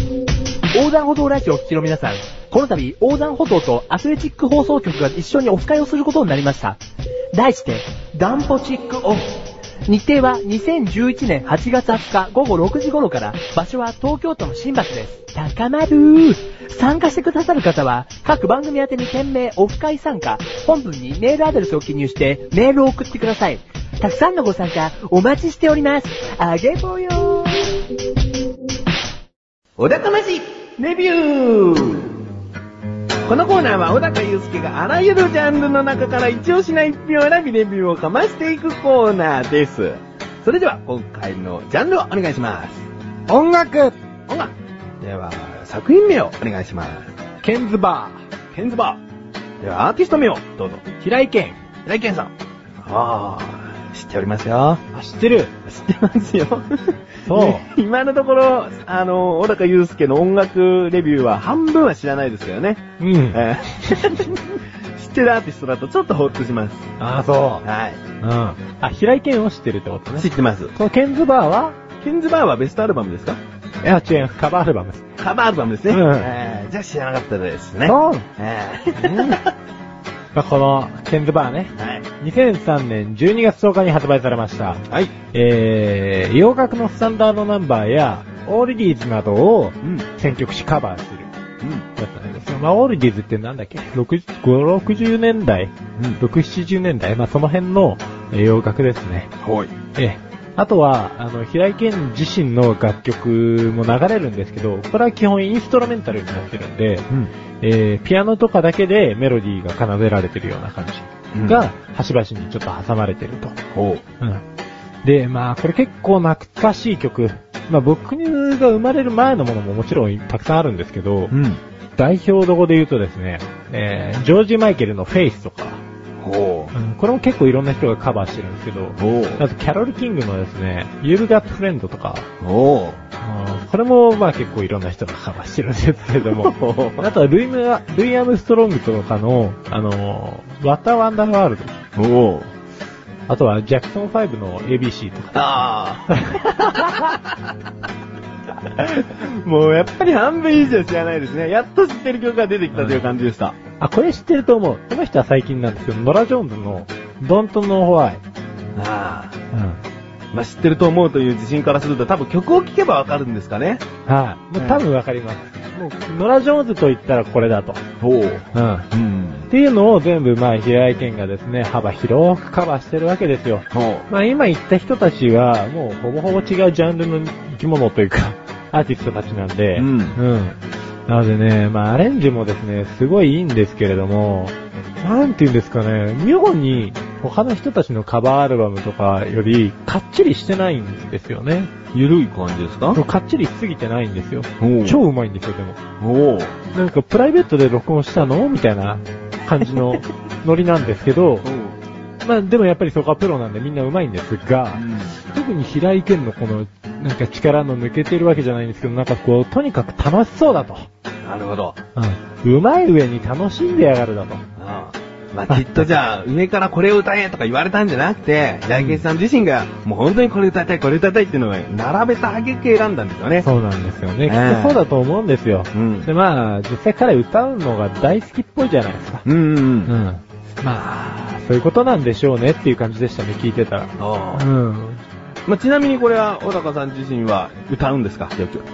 横断歩道ラジオをお聞きの皆さん、この度横断歩道とアスレチック放送局が一緒にオフ会をすることになりました。題して、ダンポチックオフ。日程は2011年8月20日午後6時頃から、場所は東京都の新橋です。高まる参加してくださる方は、各番組宛てに件名オフ会参加、本文にメールアドレスを記入して、メールを送ってください。たくさんのご参加、お待ちしております。あげぼよー。小高ましレビューこのコーナーは小高祐介があらゆるジャンルの中から一押しな一品を選びレビューをかましていくコーナーです。それでは今回のジャンルをお願いします。音楽音楽では作品名をお願いします。ケンズバケンズバー。ではアーティスト名をどうぞ。ー平井健平井健さん。ああ、知っておりますよ。あ、知ってる知ってますよ。そうね 今のところ、あの、小高祐介の音楽レビューは半分は知らないですけどね。うん。えー 知ってるアーティストだとちょっとほっとします。ああ、そはい。う。うん。あ、平井健を知ってるってことね知。ってます。このケンズバーはケンズバーはベストアルバムですかいや、違う、カバーアルバムです。カバーアルバムですね。うんえーじゃあ知らなかったですね。そうえうんーまあこの、ケンズバーね。 はい。 2003年12月10日に発売されました。はい。えー、洋楽のスタンダードナンバーや、オールディーズなどをうん。選曲しカバーする。うだったんですよ。まあ、オールディーズってなんだっけ ?60、5、60年代ん。 ?6、70年代まあ、その辺のえー洋楽ですね。うん。はい。ええ。あとは、あの、平井堅自身の楽曲も流れるんですけど、これは基本インストラメンタルになってるんで、うん。えーピアノとかだけでメロディーが奏でられてるような感うんじが、端々にちょっと挟まれてると。ほう。うん。で、まあ、これ結構懐かしい曲。まあ、僕が生まれる前のものももちろんたくさんあるんですけど、ん。代表どこで言うとですね、えージョージ・マイケルのフェイスとか、ほう。うんこれも結構いろんな人がカバーしてるんですけど、ほう。あとキャロル・キングのですね、You've Got Friend とか、ほう。うんこれもまあ結構いろんな人がカバーしてるんですけれど も、あとはルイムアルイ・アームストロングとかの、あのー、ワタ・ワンダーワールド、ほう。あとはジャクソン5の ABC とか、ああ。もうやっぱり半分以上知らないですね。やっと知ってる曲が出てきたという感じでした。あ、これ知ってると思う。この人は最近なんですけど、ノラ・ジョーンズの Don't Know Why。ああ。うんまあ、知ってると思うという自信からすると多分曲を聴けばわかるんですかね。はい。もう多分わかります。もう、ノラ・ジョーンズと言ったらこれだと。ほう。うん。っうん。ていうのを全部、まあ、平井堅がですね、幅広くカバーしてるわけですよ。ほまあ、今言った人たちは、もう、ほぼほぼ違うジャンルの生き物というか、 アーティストたちなんで、うんうん。なのでね、まあ、アレンジもですね、すごいいいんですけれども、なんていうんですかね、妙に他の人たちのカバーアルバムとかより、かっちりしてないんですよね。う。ゆるい感じですかかっちりしすぎてないんですよ。ほう。超うまいんですよ、でも。ほう。なんかプライベートで録音したのみたいな感じのノリなんです けど、まあでもやっぱりそこはプロなんでみんな上手いんですが、特に平井堅のこの、なんか力の抜けてるわけじゃないんですけど、なんかこう、とにかく楽しそうだと。なるほど。うん。上手い上に楽しんでやがるだと。ああまあ、きっとじゃあ、上からこれを歌えとか言われたんじゃなくて、ジャイケンさん自身が、もう本当にこれ歌いたい、これ歌いたいっていうのを並べた挙句選んだんですよね。そうなんですよえね。えきっとそうだと思うんですよ。うんで、まあ、実際彼歌うのが大好きっぽいじゃないですか。うんうんううん。ん。まあ、そういうことなんでしょうねっていう感じでしたね、聞いてたら。ああうん。まあ、ちなみにこれは、小高さん自身は歌うんですかよく。